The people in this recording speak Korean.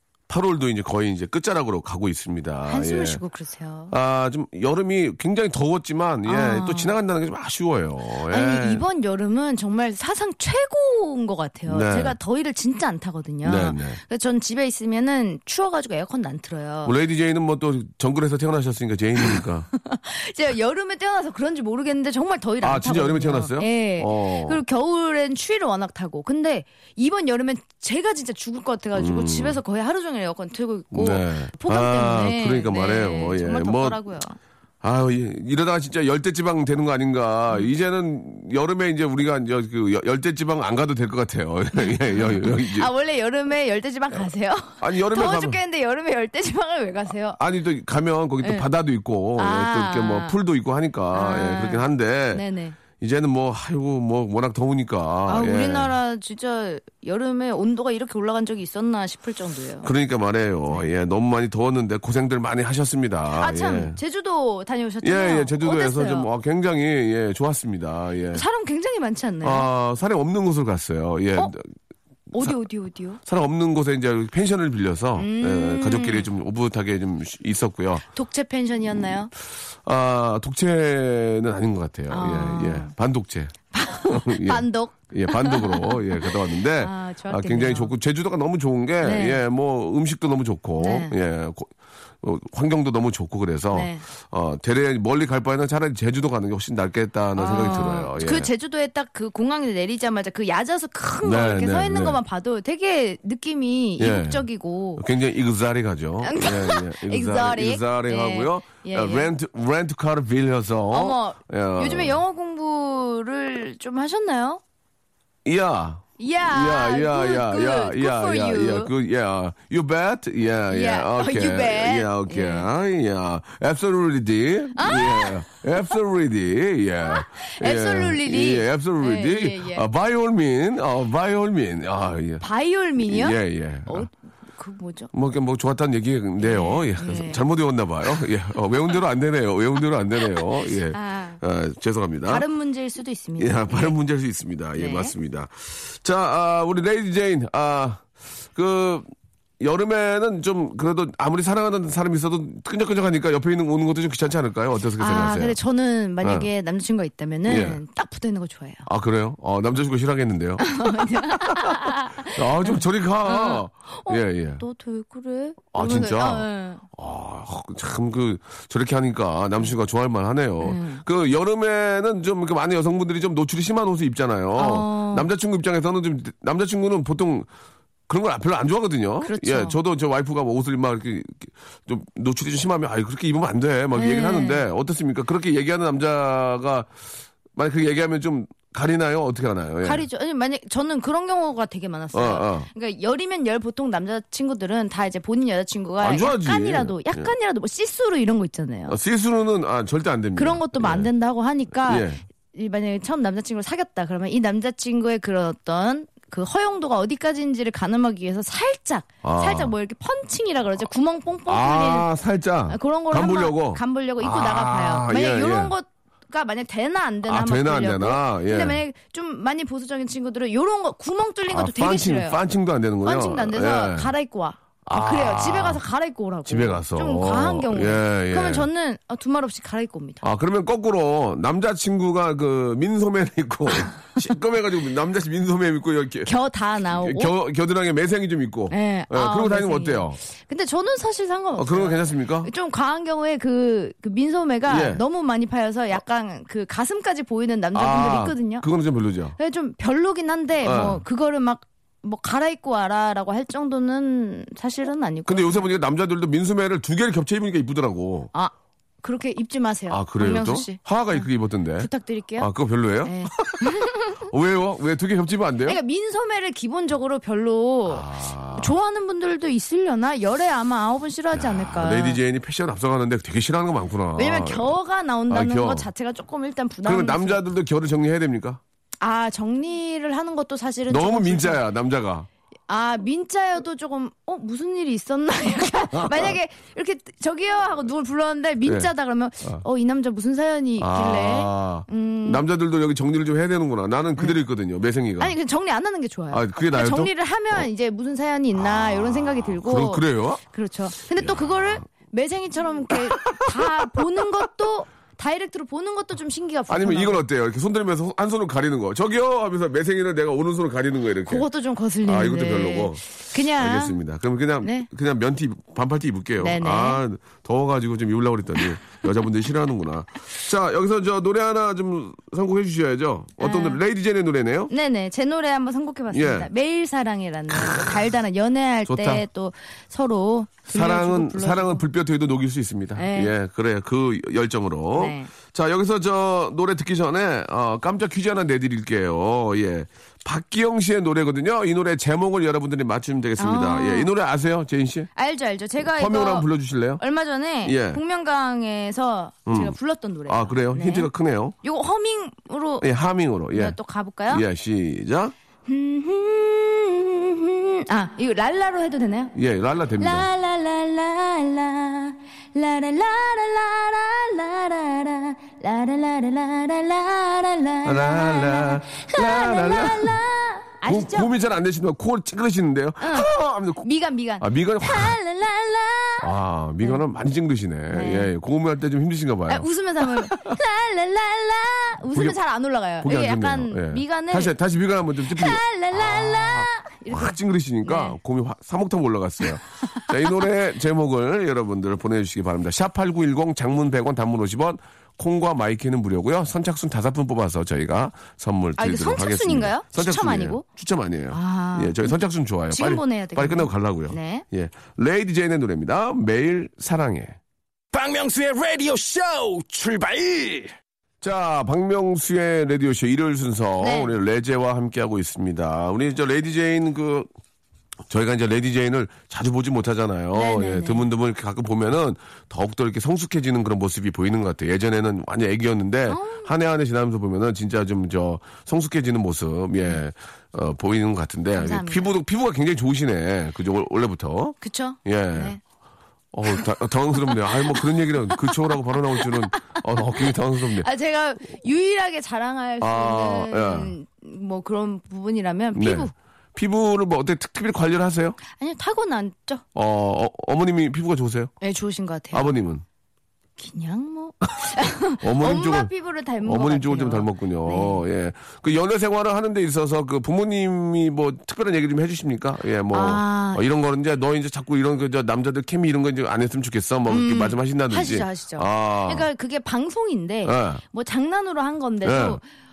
8월도 이제 거의 이제 끝자락으로 가고 있습니다. 한숨을 예. 쉬고 그러세요. 아, 좀 여름이 굉장히 더웠지만 예, 아. 또 지나간다는 게 좀 아쉬워요. 예. 아니 이번 여름은 정말 사상 최고인 것 같아요. 네. 제가 더위를 진짜 안 타거든요. 네, 네. 그래서 전 집에 있으면은 추워가지고 에어컨 안 틀어요. 뭐 레이디 제이는 뭐 또 정글에서 태어나셨으니까 제인이니까. 제가 여름에 태어나서 그런지 모르겠는데 정말 더위를 아, 안 타거든요. 진짜 여름에 태어났어요? 예. 어. 그리고 겨울엔 추위를 워낙 타고. 근데 이번 여름엔 제가 진짜 죽을 것 같아가지고 집에서 거의 하루 종일 에어컨 틀고 있고 음. 네. 폭염 아, 때문에. 네. 그러니까 말해요. 예. 정말 뭐 덥더라고요. 아유, 이- 이러다가 진짜 열대지방 되는 거 아닌가. 음. 이제는 여름에 이제 우리가 이제 그 여- 열대지방 안 가도 될 것 같아요. 예, 여, 여, 이제. 아 원래 여름에 열대지방 가세요? 아니, 여름에 더워 가면- 죽겠는데 여름에 열대지방을 왜 가세요? 아니, 또 가면 거기 또 예. 바다도 있고, 예, 또 아. 이렇게 뭐 풀도 있고 하니까, 아. 예, 그렇긴 한데. 네네. 이제는 뭐, 아이고, 뭐, 워낙 더우니까. 아, 예. 우리나라 진짜 여름에 온도가 이렇게 올라간 적이 있었나 싶을 정도예요. 그러니까 말이에요. 예, 너무 많이 더웠는데 고생들 많이 하셨습니다. 네. 아, 참. 예. 제주도 다녀오셨잖아요. 예, 예, 제주도에서 어땠어요? 좀 아, 굉장히 예, 좋았습니다. 예. 사람 굉장히 많지 않나요? 아, 사람 없는 곳을 갔어요. 예. 어? 어디, 어디, 어디요? 사람 없는 곳에 이제 펜션을 빌려서 음. 예, 가족끼리 좀 오붓하게 좀 쉬- 있었고요. 독채 펜션이었나요? 아 독채는 아닌 것 같아요. 아. 예, 예, 반독채. 예, 반독? 예, 반독으로 예 갔다 왔는데 아, 좋았겠네요. 아, 굉장히 좋고 제주도가 너무 좋은 게 네. 예, 뭐 음식도 너무 좋고 네. 예. 고- 어, 환경도 너무 좋고 그래서 네. 어 대래 멀리 갈 바에는 차라리 제주도 가는 게 훨씬 낫겠다는 생각이 들어요. 예. 그 제주도에 딱 그 공항에 내리자마자 그 야자수 큰 거 네, 이렇게 네, 서 있는 네. 것만 봐도 되게 느낌이 예. 이국적이고 굉장히 익사리가죠. 예, 예. Exotic. 익사리하고요. 예, 예, 어, 예. 렌트 렌트카를 빌려서. 어머 예. 요즘에 영어 공부를 좀 하셨나요? Yeah. 이야 Yeah, yeah, Ah, yeah, good, good, yeah, good yeah, for yeah, you. yeah, good, yeah. You bet? Yeah, yeah, Yeah. Oh, okay. You bet. Ah! Yeah, okay. Ah, Yeah. Absolutely. Yeah. Absolutely. Yeah. Yeah. Absolutely. Yeah, absolutely. 예, 예, 예. Uh, by all means. Uh, by all means. 아, 예. 바이올민이요? 예, 예. 어, 그 뭐죠? 뭐, 이렇게 뭐 좋았다는 얘기인데요. 예. 예. 잘못 외웠나 봐요. 예. 어, 외운 대로 안 되네요. 외운 대로 안 되네요. 예. 아. 어, 죄송합니다. 다른 문제일 수도 있습니다. 예, 발음 문제일 수 있습니다. 예, 네. 맞습니다. 자, 아, 우리 레이디 제인, 아, 그, 여름에는 좀 그래도 아무리 사랑하는 사람이 있어도 끈적끈적하니까 옆에 있는 오는 것도 좀 귀찮지 않을까요? 어떻게 아, 생각하세요? 근데 저는 만약에 남자친구가 있다면은 예. 딱 붙어 있는 거 좋아해요. 아, 그래요? 어, 남자친구 싫어하겠는데요? 아, 좀 저리 어. 가. 예, 예. 너도 왜 그래? 아, 이러면은- 진짜? 아, 예. 아, 참, 그, 저렇게 하니까 남친과 좋아할 만 하네요. 그, 여름에는 좀, 그 많은 여성분들이 좀 노출이 심한 옷을 입잖아요. 어. 남자친구 입장에서는 좀, 남자친구는 보통 그런 걸 별로 안 좋아하거든요. 그렇죠. 예, 저도 저 와이프가 뭐 옷을 막 이렇게 좀 노출이 좀 심하면, 아이, 그렇게 입으면 안 돼. 막 네. 얘기를 하는데, 어떻습니까? 그렇게 얘기하는 남자가, 만약 그렇게 얘기하면 좀 가리나요? 어떻게 하나요? 예. 가리죠. 아니, 만약 저는 그런 경우가 되게 많았어요. 어, 어. 그러니까 열이면 열 보통 남자 친구들은 다 이제 본인 여자 친구가 안 좋아하지. 예. 약간이라도 약간이라도 뭐 시스루 이런 거 있잖아요. 아, 시스루는, 아, 절대 안 됩니다. 그런 것도 뭐안 된다고 하니까 예. 이 만약에 처음 남자친구를 사귀었다 그러면 이 남자친구의 그런 어떤 그 허용도가 어디까지인지를 가늠하기 위해서 살짝 아. 살짝 뭐 이렇게 펀칭이라 그러죠 구멍 뽕뽕 뚫리는 아, 살짝. 그런 걸로 간 보려고. 한번 간 보려고 입고 아, 나가봐요. 만약 예, 이런 예. 것가 만약 되나 안 되나 아, 한번 되나 안 보려고. 되나? 예. 근데 만약 좀 많이 보수적인 친구들은 이런 거 구멍 뚫린 것도 되게 판칭, 싫어요. 판칭도 아, 안 되는군요. 펀칭도 안 돼서 예. 갈아입고 와. 아. 그래요. 집에 가서 갈아입고 오라고. 집에 가서. 좀 과한 경우. 예, 예. 그러면 저는 어, 두말 없이 갈아입고 옵니다. 아, 그러면 거꾸로 남자친구가 그 민소매 입고 시꺼매가지고 남자 민소매 입고 이렇게 겨 다 나오고. 예. 겨, 겨드랑이에 매생이 좀 있고. 예. 아, 그러고 다니면 매생이. 어때요? 근데 저는 사실 어, 상관없어요. 그런 거 괜찮습니까? 좀 과한 경우에 그, 그 민소매가 예. 너무 많이 파여서 약간 그 가슴까지 보이는 아, 남자분들 이 있거든요. 그거는 좀 별로죠. 그게 예, 좀 별로긴 한데 어. 뭐 그거를 막 뭐 갈아입고 와라라고 할 정도는 사실은 아니고. 근데 요새 보니까 남자들도 민소매를 두 개를 겹쳐 입으니까 이쁘더라고. 아 그렇게 입지 마세요. 아, 그래요 또? 박명수 씨 네. 하하가 그렇게 입었던데. 부탁드릴게요. 아, 그거 별로예요? 어, 네. 왜요? 왜 두 개 겹치면 안 돼요? 그러니까 민소매를 기본적으로 별로 좋아하는 분들도 있으려나 열에 아마 아홉은 싫어하지 않을까. 레이디 제인이 패션 앞서가는데 되게 싫어하는 거 많구나. 그러니까. 왜냐면 겨가 나온다는 아, 겨. 것 자체가 조금 일단 부담. 그러면 남자들도 겨를 정리해야 됩니까? 아 정리를 하는 것도 사실은 너무 조금 불편- 민자야 남자가. 아 민자여도 조금 어 무슨 일이 있었나 약간 만약에 이렇게 저기요 하고 누굴 불렀는데 민자다 그러면 어 이 남자 무슨 사연이 있길래 예. 아, 음. 남자들도 여기 정리를 좀 해야 되는구나. 나는 그대로 있거든요 매생이가. 아니 그 정리 안 하는 게 좋아요. 그러니까 아, 그게 나요, 또? 정리를 하면 이제 무슨 사연이 있나 이런 생각이 들고 그럼 그래요? 렇죠 근데 또 그거를 매생이처럼 이렇게 다 보는 것도 다이렉트로 보는 것도 좀 신기가 불편하 아니면 이건 어때요? 이렇게 손 들면서 한 손을 가리는 거. 저기요 하면서 매생이는 내가 오른손을 가리는 거 이렇게. 그것도 좀 거슬리는데. 아, 이것도 별로고. 그냥 알겠습니다. 그럼 그냥 네. 그냥 면티 반팔티 입을게요. 네네. 아 더워가지고 좀 입으려고 그랬더니 여자분들이 싫어하는구나. 자 여기서 저 노래 하나 좀 선곡해 주셔야죠. 어떤 노래? 레이디 젠의 노래네요. 네네 제 노래 한번 선곡해봤습니다. 예. 매일 사랑이라는 또 달달한 연애할 좋다. 때 또 서로 들려주고 사랑은 불러주고. 사랑은 불볕에도 녹일 수 있습니다. 네. 예, 그래 그 열정으로. 네. 자 여기서 저 노래 듣기 전에 어, 깜짝 퀴즈 하나 내드릴게요. 예, 박기영 씨의 노래거든요. 이 노래 제목을 여러분들이 맞추면 되겠습니다. 아. 예, 이 노래 아세요, 제인 씨? 알죠 알죠 제가 화명을 이거 한번 불러주실래요? 얼마 전에 예. 복면가왕에서 제가 불렀던 노래 아 그래요? 힌트가 크네요. 요거 허밍으로 예, 하밍으로. 예. 또 가볼까요? 예, 시작. 아 이거 랄라로 해도 되나요? 예, 랄라 됩니다. 라라라라라 라라라라라라라라 라라라라라라라라라 라라라라 아시죠? 고- 고음이 잘 안 되시면 코 찌그러시는데요. 아, 하면서 코- 미간 미간 아, 미간 확. 라라라라 아, 미간은 많이 찡그시네. 예, 고음을 할 때 좀 힘드신가 봐요. 아, 웃으면서 한번 라라라라 웃으면 잘 안 올라가요 보기 이게 안 좋네요. 아, 약간 예. 미간을 다시 아. 다시 미간 한번 좀 찌푸리고 라라라라 이렇게 확 찡그리시니까 네. 곰이 확 3옥탑 올라갔어요. 자, 이 노래 제목을 여러분들 보내주시기 바랍니다. 샵8910 장문 100원 단문 50원 콩과 마이키는 무료고요. 선착순 다섯 분 뽑아서 저희가 선물 아, 이게 드리도록 하겠습니다. 선착순인가요? 추첨 선착순이에요. 아니고? 추첨 아니에요. 아. 예, 저희 선착순 좋아요. 지금 빨리, 보내야 빨리 되겠네요. 끝나고 가려고요. 네. 예, 레이디 제인의 노래입니다. 매일 사랑해. 박명수의 라디오 쇼 출발! 자, 박명수의 라디오쇼 일요일 순서 네. 오늘 레제와 함께하고 있습니다. 우리 저 레디 제인 그 저희가 이제 레디 제인을 자주 보지 못하잖아요. 네네네. 예, 드문드문 이렇게 가끔 보면은 더욱더 이렇게 성숙해지는 그런 모습이 보이는 것 같아요. 예전에는 완전 애기였는데 아. 한 해 한 해 지나면서 보면은 진짜 좀 저 성숙해지는 모습 예 어, 보이는 것 같은데 음. 감사합니다. 피부도 피부가 굉장히 좋으시네. 그죠 원- 원래부터 그쵸? 예. 네. 어, 다, 당황스럽네요. 아니, 뭐 그런 얘기는 그초라고 바로 나올 줄은, 어, 어 굉장히 당황스럽네요. 아 제가 유일하게 자랑할 수 아, 있는 뭐 그런 부분이라면 네. 피부 피부를 뭐 어떻게 특- 특별히 관리를 하세요? 아니요 타고났죠. 어, 어, 머님이 피부가 좋으세요? 네, 좋으신 것 같아요. 아버님은? 그냥 뭐 어머님 엄마 쪽은 피부를 닮은 것 어머님 쪽은 좀 같아요. 네. 닮았군요. 예. 그 연애 생활을 하는 데 있어서 그 부모님이 뭐 특별한 얘기 좀 해주십니까? 예, 뭐 아. 어, 이런 거는 이제 너 이제 자꾸 이런 그저 남자들 케미 이런 거 이제 안 했으면 좋겠어. 뭐 이렇게 말좀 하신다든지. 음. 하시죠, 하시죠. 아. 그러니까 그게 방송인데 예. 뭐 장난으로 한 건데도 네.